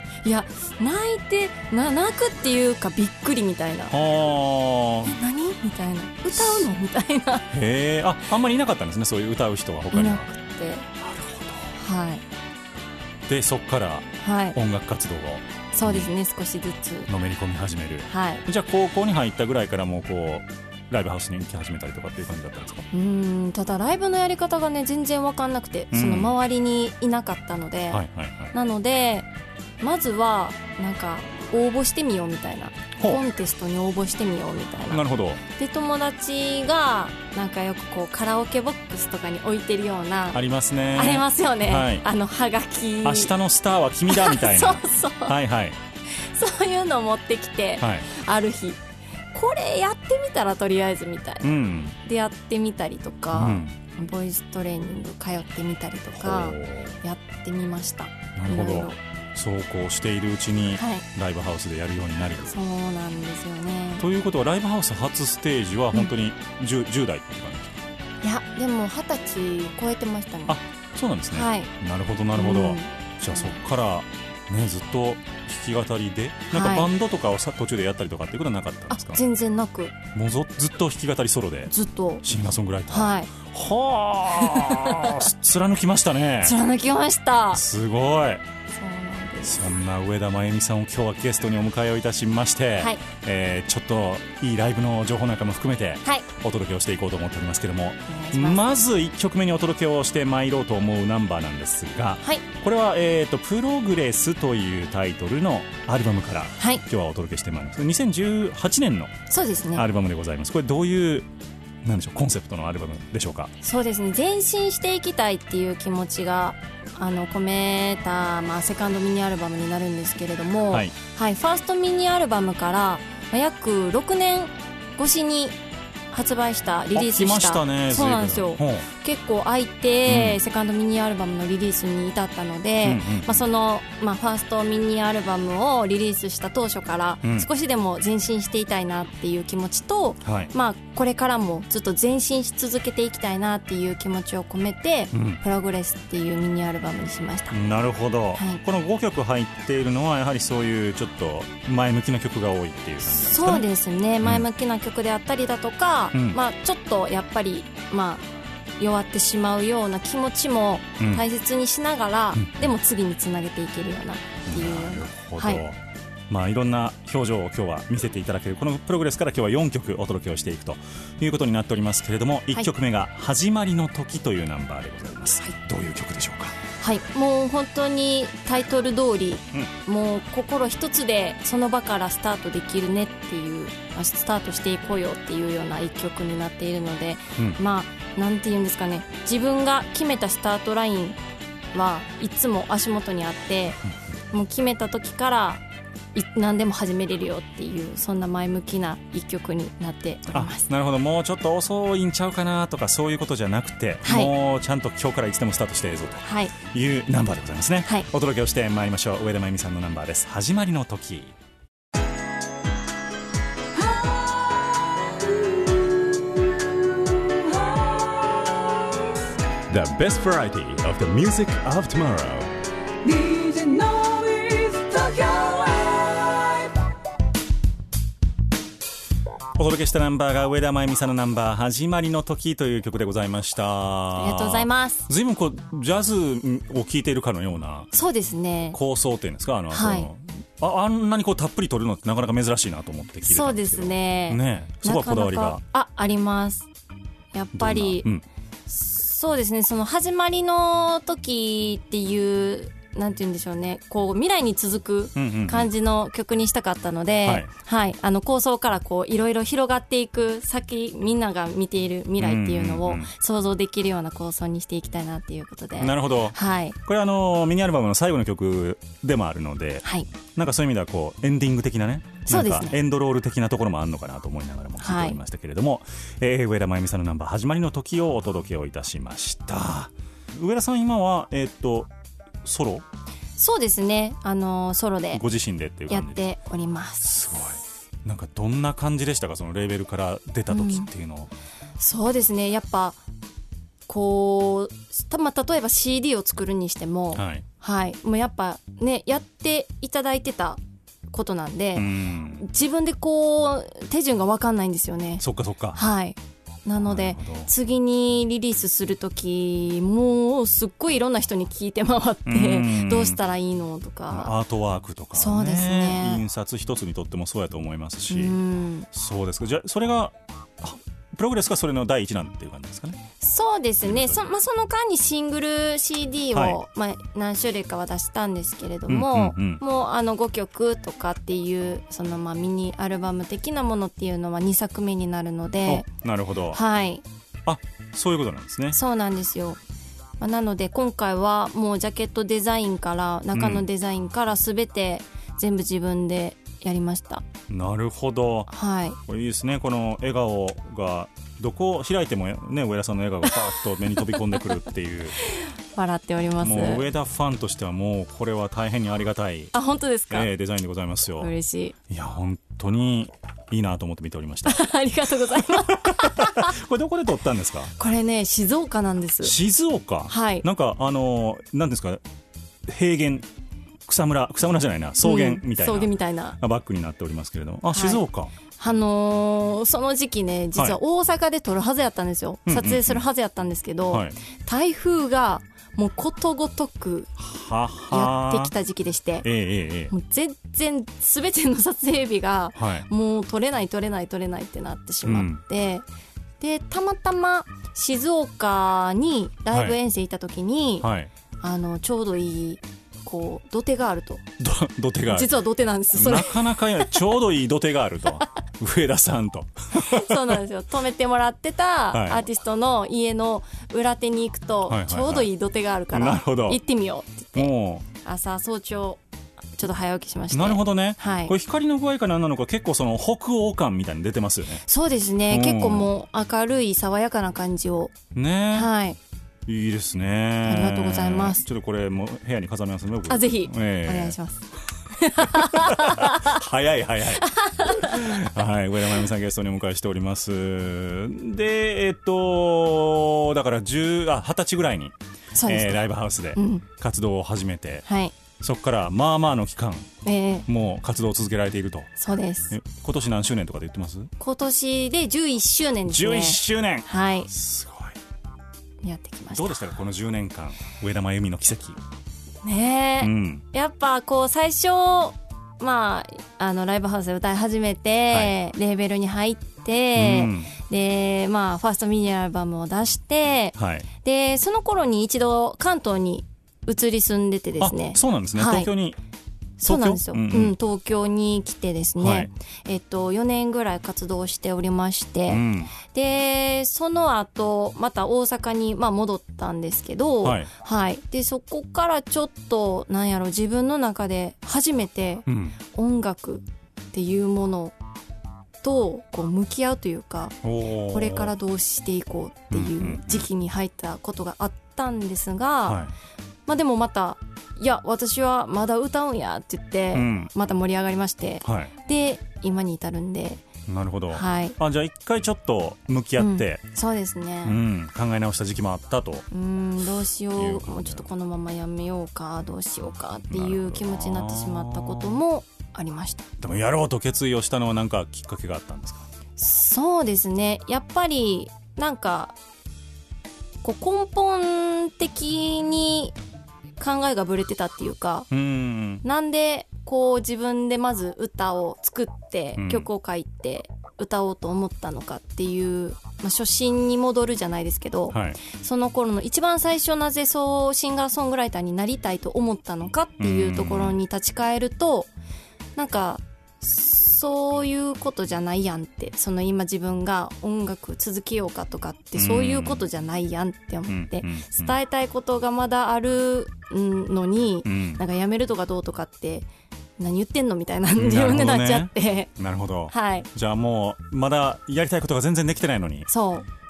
いや泣いてな泣くっていうかびっくりみたいなあーえ何みたいな歌うのみたいなへえああんまりいなかったんですねそういう歌う人は他いにはなくてはいでそっからはい音楽活動をそうですね少しずつのめり込み始めるはいじゃあ高校に入ったぐらいからもうこうライブハウスに行き始めたりとかっていう感じだったんですかうんただライブのやり方がね全然分かんなくて、うんその周りにいなかったので、はいはいはいなのでまずはなんか応募してみようみたいなコほンテストに応募してみようみたいうななるほどで友達がなんかよくこうカラオケボックスとかに置いてるようなありますねありますよね、はいあのハガキ明日のスターは君だみたいな そうそう、はいはいそういうのを持ってきて、はいある日これやってみたらとりあえずみたいうんうんでやってみたりとか、なボイストレーニング通ってみたりとかやってみましたるほいろいろどそうこうしているうちにはいライブハウスでやるようになりそうなんですよねということはライブハウス初ステージは本当に 10, 10代っていう感じいやでも二十歳超えてましたねあそうなんですね、はいなるほどなるほど、うんじゃあそっからねずっと弾き語りでなんかはいバンドとかをさ途中でやったりとかっていうことはなかったんあですか、全然なくもうぞずっと弾き語りソロでずっとシンガーソングライターははいあす 貫きましたね貫きましたそすごいうなんですそんな上田真由美さんを今日はゲストにお迎えをいたしまして、はいえーちょっといいライブの情報なんかも含めてはいお届けをしていこうと思っておりますけどもお願いしますまず1曲目にお届けをしてまいろうと思うナンバーなんですがはいこれは、えーと「プログレス」というタイトルのアルバムからはい今日はお届けしてまいります2018年のそうですねアルバムでございますこれどういうなんでしょうコンセプトのアルバムでしょうかそうですね前進していきたいっていう気持ちがあの込めた、まあ、セカンドミニアルバムになるんですけれども、はいはい、ファーストミニアルバムから、まあ約6年越しに発売したリリースあ来したましたねそうなんですよ随分ほう結構空いて、うんセカンドミニアルバムのリリースに至ったので、うんうんまあ、その、まあ、ファーストミニアルバムをリリースした当初から、うん少しでも前進していたいなっていう気持ちと、はいまあ、これからもずっと前進し続けていきたいなっていう気持ちを込めて、うんプログレスっていうミニアルバムにしました、なるほど、はいこの5曲入っているのはやはりそういうちょっと前向きな曲が多いっていう感じなんですかねそうですね前向きな曲であったりだとか、うんまあ、ちょっとやっぱり、まあ、弱ってしまうような気持ちもうん大切にしながら、うんでも次につなげていけるようなっていうようなほど、はいまあ、いろんな表情を今日は見せていただけるこのプログレスから今日は4曲お届けをしていくということになっておりますけれども1曲目が「始まりの時」というナンバーでございます、どういう曲でしょうかはい、もう本当にタイトル通り、もう心一つでその場からスタートできるねっていう、まあスタートしていこうよっていうような一曲になっているので、うんまあなんて言うんですかね自分が決めたスタートラインはいつも足元にあって、もう決めた時からい何でも始めれるよっていうそんな前向きな一曲になっておりあます。なるほどもうちょっと遅いんちゃうかなとかそういうことじゃなくて、はいもうちゃんと今日からいつでもスタートしているぞとはい、いうナンバーでございますね、はいお届けをしてまいりましょう上田真由美さんのナンバーです「始まりの時」 The best variety of the music of tomorrow. DJ Nobis Tokyo Live お届けしたナンバーが上田真由美さんのナンバー「始まりの時」という曲でございましたありがとうございます。ずいぶんこうジャズを聴いているかのようなそうですね。構想っていうんですかあの、はいそのああんなにこうたっぷり取るのってなかなか珍しいなと思って聞いてたそうんででけすすどね。ねえそこはこだわりがなかなかあありますやっぱり、どんなそうですねその始まりの時っていうなんて言うんでしょうねこう未来に続くうんうんうん感じの曲にしたかったので、はいはいあの構想からこういろいろ広がっていく先みんなが見ている未来っていうのうんをうんうん想像できるような構想にしていきたいなっていうことで、うんなるほどはいこれはあのミニアルバムの最後の曲でもあるのではいなんかそういう意味ではこうエンディング的なねそうですねなんかエンドロール的なところもあるのかなと思いながらも聞いておりましたけれども、えー上田真由美さんのナンバー始まりの時をお届けをいたしました上田さん今はえーっとソロそうですねあのソロでご自身でっていうや感っじでておりますすごいなんかどんな感じでしたかそのレーベルから出た時っていうのを、そうですねやっぱこうた、まあ、例えば CD を作るにしても、はいはいもうやっぱねやっていただいてたことなんで、うん自分でこう手順が分かんないんですよね。そっかそっかはいなのでなるほど次にリリースする時もうすっごいいろんな人に聞いて回っうんてどうしたらいいのとか。アートワークとか、ね、そうですね印刷一つにとってもそうやと思いますうし、ん、そうですかじゃあそれがあプログレスがそれの第一弾っていう感じですかねそうですねそ,、まあ、その間にシングル CD を、はいまあ、何種類かは出したんですけれども、うんうんうもうあの5曲とかっていうそのまあミニアルバム的なものっていうのは2作目になるのでおなるほど、はいあそういうことなんですねそうなんですよ、まあ、なので今回はもうジャケットデザインから中のデザインから全て全部自分でやりました、なるほどはいこれいいですねこの笑顔がどこを開いてもね上田さんの笑顔がパーッと目に飛び込んでくるっていう笑っており ますもう上田ファンとしてはもうこれは大変にありがたい、あ本当ですか、ええデザインでございますよ嬉しい いや本当にいいなと思って見ておりましたありがとうございますこれどこで撮ったんですかこれね静岡なんです静岡はいなんかあのーなんですか平原草むら草むらじゃないな草原みたいな、うん草原みたいなバックになっておりますけれどもあい静岡、あのーその時期ね実は大阪で撮るはずやったんですよ、うんうんうん撮影するはずやったんですけど、はい台風がもうことごとくははやってきた時期でしてえええええもう全然全ての撮影日がえはいもう撮れない撮れない撮れないってなってしまって、でたまたま静岡にライブ遠征行った時に、はいあのちょうどいいこう土手があると、ど土手がある実は土手なんですそれ なかなかやちょうどいい土手があると上田さんとそうなんですよ泊めてもらってはいたアーティストの家の裏手に行くはといはいはいちょうどいい土手があるかなるらほど行ってみようって言っても朝早朝ちょっと早起きしましうたなるほどね、はいこれ光の具合か何なのか結構その北欧感みたいに出てますよねそうですうねん結構もう明るい爽やかな感じをねはいいいですねありがとうございますちょっとこれも部屋に飾りますね僕あぜひおええ願いします早い早い はい上田真由美さんゲストにお迎えしておりますでえっとだから10あ二十歳ぐらいに、そうですえーねライブハウスでうん活動を始めて、はいそこからまあまあの期間えーもう活動を続けられているとそうですえ今年何周年とかで言ってます今年で11周年ですね ?11 周年はいすごいやってきまどうしでしたかこの10年間上田真由美の奇跡たねえうんやっぱこう最初まああのライブハウスで歌い始めて、レーベルに入って、うんでまあファーストミニアルバムを出してはいでその頃に一度関東に移り住んでてですねあそうなんですね、はい東京にそうなんですよ、ううんんうん東京に来てですね、はいえっと、4年ぐらい活動しておりまして、うんでその後また大阪に、まあ、戻ったんですけど、はいでそこからちょっとなんやろ自分の中で初めてうん音楽っていうものとこう向き合うというかおーこれからどうしていこううってんうんいううん時期に入ったことがあったんですが、はまあでもまた「いや私はまだ歌うんや」って言って、い、うんまた盛り上がりましてはいで今に至るんでなるほど、はいあじゃあ一回ちょっと向き合って、そうですうんね考え直した時期もあったとうんどうしよいうこうとねもうちょっとこのままやめようかどうしようかっなてるほいどなう気持ちになってしまったこともありましたでもやろうと決意をしたのは何かきっかけがあったんですかそうですねやっぱりなんかこう根本的に考えがぶれてたっていうかうんなんでこう自分でまず歌を作ってうん曲を書いて歌おうと思ったのかっていう、まあ、初心に戻るじゃないですけど、はいその頃の一番最初なぜそうシンガーソングライターになりたいと思ったのかっていうところに立ち返るとなんかそういうことじゃないやんってその今自分が音楽続けようかとかってそういうことじゃないやんって思ってうんうんうん伝えたいことがまだあるんのにうんなんかやめるとかどうとかって何言ってんのみたいな自なるほど分ねでなっちゃって、なるほど、はいじゃあもうまだやりたいことが全然できてないのにそう